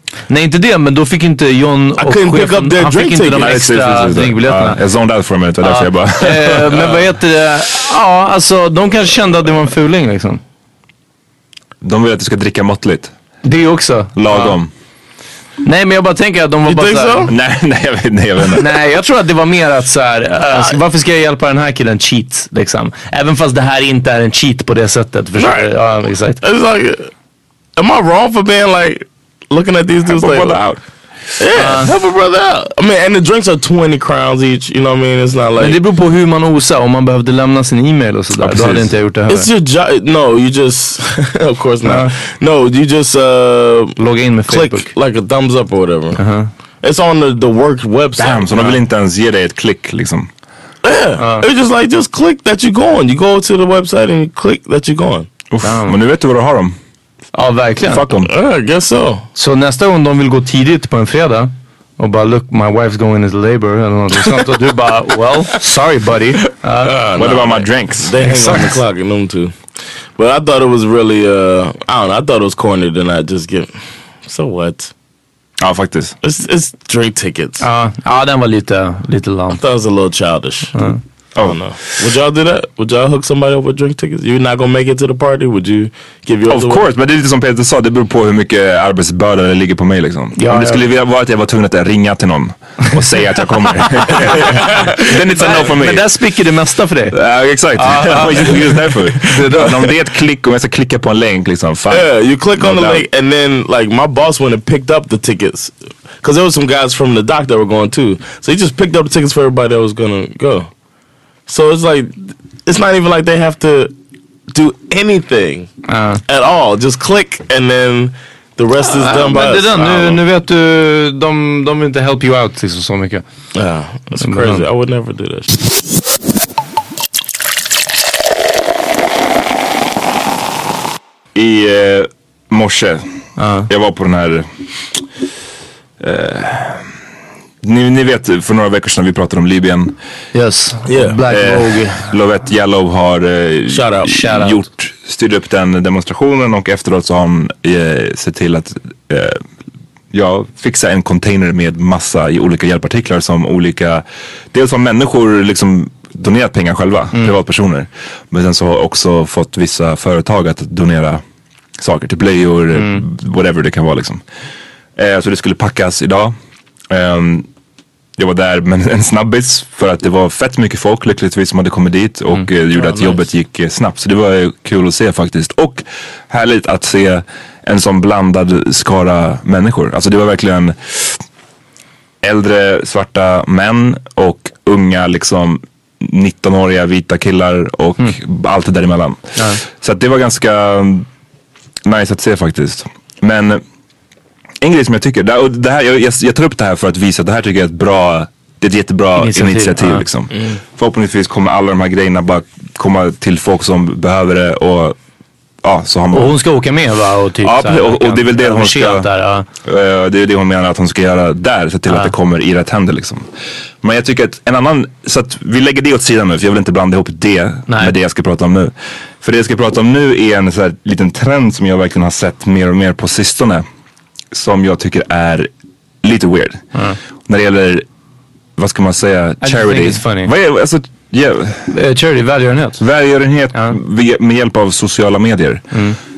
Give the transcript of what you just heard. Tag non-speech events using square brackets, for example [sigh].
Nej inte det, men då fick inte John och couldn't pick chefen, up their han fick drink inte de extra drinkbiljetterna. Ja, Jag zonade out for a minute, det var därför jag bara... Eh, men vad heter det? Ja, alltså de kanske kände att det var en fuling liksom. De vill att du ska dricka måttligt. Det också. Lagom. Nej men jag bara tänker att de var You bara think så här, so? Nej, nej jag vet, nej, jag vet inte. [laughs] Nej jag tror att det var mer att så här, eh, ska- varför ska jag hjälpa den här killen cheat liksom? Även fast det här inte är en cheat på det sättet. Förstår? Right. Ja exakt. It's like, am I wrong for being like looking at these dudes like, out. Yeah, help a brother out. I mean, and the drinks are 20 crowns each. You know what I mean? It's not like... Men det beror på hur man osar. Om man behövde lämna sin e-mail och sådär. Ja, då precis. hade inte jag gjort det heller. It's your job. No, you just... [laughs] of course not. Uh. no, you just uh, Logga in med click Facebook. like a thumbs up or whatever. Uh-huh. It's on the, the work website. Damn, så de vill inte ens ge dig ett klick liksom. Yeah. It's just like, just click that you're going. You go to the website and you click that you're going. Uff, Damn. men nu vet du vad du har dem. Ja, verkligen. Fuck dem. Yeah, I guess so. Så nästa gång de vill gå tidigt på en fredag och bara look my wife's going into labor eller något sånt och du bara well sorry buddy. Uh, Uh, What no, about my drinks? They hang on the clock at noon too. But I thought it was really, uh, I don't know, I thought it was corny to not just get, so what? Ja, faktiskt. It's, it's drink tickets. ja, ja, den var lite, lite I lam. thought it was a little childish. I don't know. Would y'all do that? Would y'all hook somebody up with drink tickets? You're not gonna make it to the party? Would you give your Of course, men det är lite som Peter sa, det beror på hur mycket arbetsbörda det ligger på mig liksom. Ja, Om det ja. skulle vara att jag var tvungen att ringa till någon och säga att jag kommer. [laughs] Then it's a no for me. Men där spricker det mesta för dig. Ja, exakt. [laughs] just, just därför. [laughs] Om det är ett klick, om jag ska klicka på en länk liksom, fine. Yeah, you click on No the doubt. link and then like my boss went and picked up the tickets because there was some guys from the dock that were going too. So he just picked up the tickets for everybody that was gonna go. So it's like it's not even like they have to do anything Ja. at all. Just click and then the rest is done by Men det us. där, nu, nu vet du, de, de vill inte help you out liksom så mycket. Yeah, that's crazy. but, I would never do that. Shit. I eh, morse, Ja. jag var på den här... Eh, ni, ni vet, för några veckor sedan vi pratade om Libyen. Yes. Yeah. Black Vogue. Eh, Lovette Yellow har eh, Shout out. Shout out. gjort, styrt upp den demonstrationen och efteråt så har hon eh, sett till att eh, ja, fixa en container med massa i olika hjälpartiklar som olika, dels har människor liksom donerat pengar själva, privatpersoner. Men sen så har också fått vissa företag att donera saker, till blöjor, eh, whatever det kan vara liksom. Eh, så det skulle packas idag. Ehm, jag var där med en snabbis för att det var fett mycket folk lyckligtvis som hade kommit dit och eh, det gjorde att jobbet gick eh, snabbt. Så det var eh, kul att se faktiskt. Och härligt att se en sån blandad skara människor. Alltså det var verkligen äldre svarta män och unga liksom 19-åriga vita killar och allt det däremellan. Så att det var ganska mm, nice att se faktiskt. Men en grej som jag tycker, det, och det här, jag, jag, tar upp det här för att visa att det här tycker jag är ett bra, det är ett jättebra Initiativ, initiativ. ja. liksom. Förhoppningsvis kommer alla de här grejerna bara komma till folk som behöver det och ja, så har man Och hon ska åka med va? Och, typ Ja, så här, och- och det är väl det hon ska- Där, ja. Eh, Det är det hon menar att hon ska göra där, se till att det kommer i rätt händer liksom. Men jag tycker att en annan, så att vi lägger det åt sidan nu för jag vill inte blanda ihop det Nej. med det jag ska prata om nu. För det jag ska prata om nu är en så här liten trend som jag verkligen har sett mer och mer på sistone. Som jag tycker är lite weird. När det gäller, vad ska man säga, charity. Vad är, alltså, yeah, Eh, Charity, välgörenhet. Välgörenhet ve- med hjälp av sociala medier.